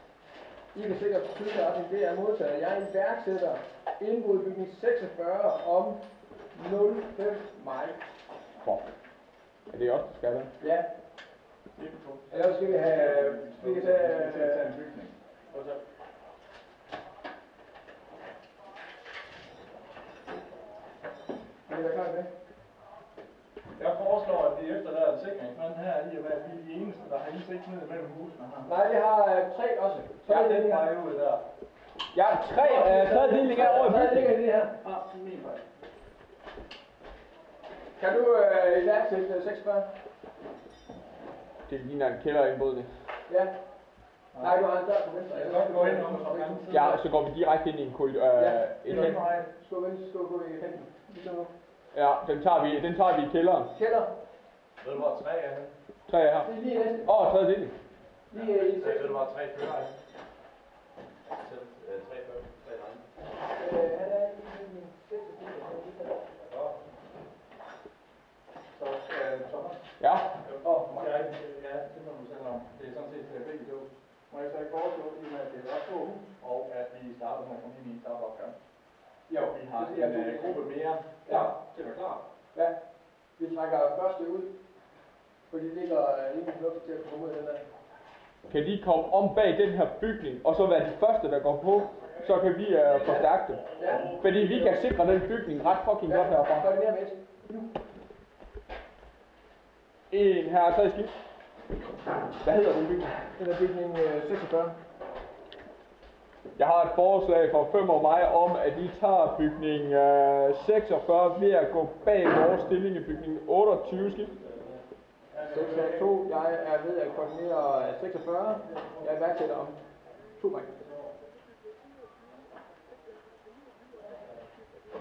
I kan sikkert tydeligt op, det er modtaget. Jeg er iværksætter indbrud bygning 46 om 05 maj. Fuck. Er det også, skal være? Ja. Ellers skal vi have... Vi kan tage... en bygning. Og så Vi er klar med. Jeg foreslår, at det er efter der er sikringsmand her, i og med, at vi er de eneste, der har indsigt ned mellem husene her. Nej, vi har øh, tre også. Så er den vej ud der. Ja, tre øh, tredje deling er over i Tre ligger i det her. Ah, min vej. Kan du øh, iværksætte øh, 46? Det ligner en kælderindbrydning. Ja. Nej, du har dør på venstre. Jeg kan gå ind om anden side. Ja, så går vi direkte ind i en korridor. Øh, Ja, en hen. er Skål venstre, skål gå i. Ligesom nu. Ja, den tager vi, den tager vi i kælderen. Kælder. Ved du, hvor tre er henne? Tre er her. Det er lige næste. Åh, oh, tredje deling. Lige øh, i 6. ved du, hvor tre fører er øh, tre fører, tre drenge. Øh, han er i bygning 26. Så, øh, Thomas? Ja. Åh, oh, må jeg ikke, ja, det må du selv om. Det er sådan set øh. Må jeg så ikke foreslå, med at det er ret få hus, og at vi starter med at komme ind i en startopgave. Jo, Vi har det er en øh, gruppe mere. Ja. det er klar. Ja, vi trækker første ud. Fordi det ligger øh, ingen fornuft til at komme ud af den der. Kan de komme om bag den her bygning, og så være de første, der går på, så kan vi uh, forstærke dem. Ja. Fordi vi kan sikre den bygning ret fucking godt herfra. Koordinér med et. En her er taget skidt. Hvad hedder den bygning? Den er bygning øh, 46. Jeg har et forslag fra fem og mig om, at I tager bygning uh, 46 ved at gå bag vores stilling i bygning 28 skidt. 6 er 2. Jeg er ved at koordinere øh, 46. Jeg er iværksætter om to gange.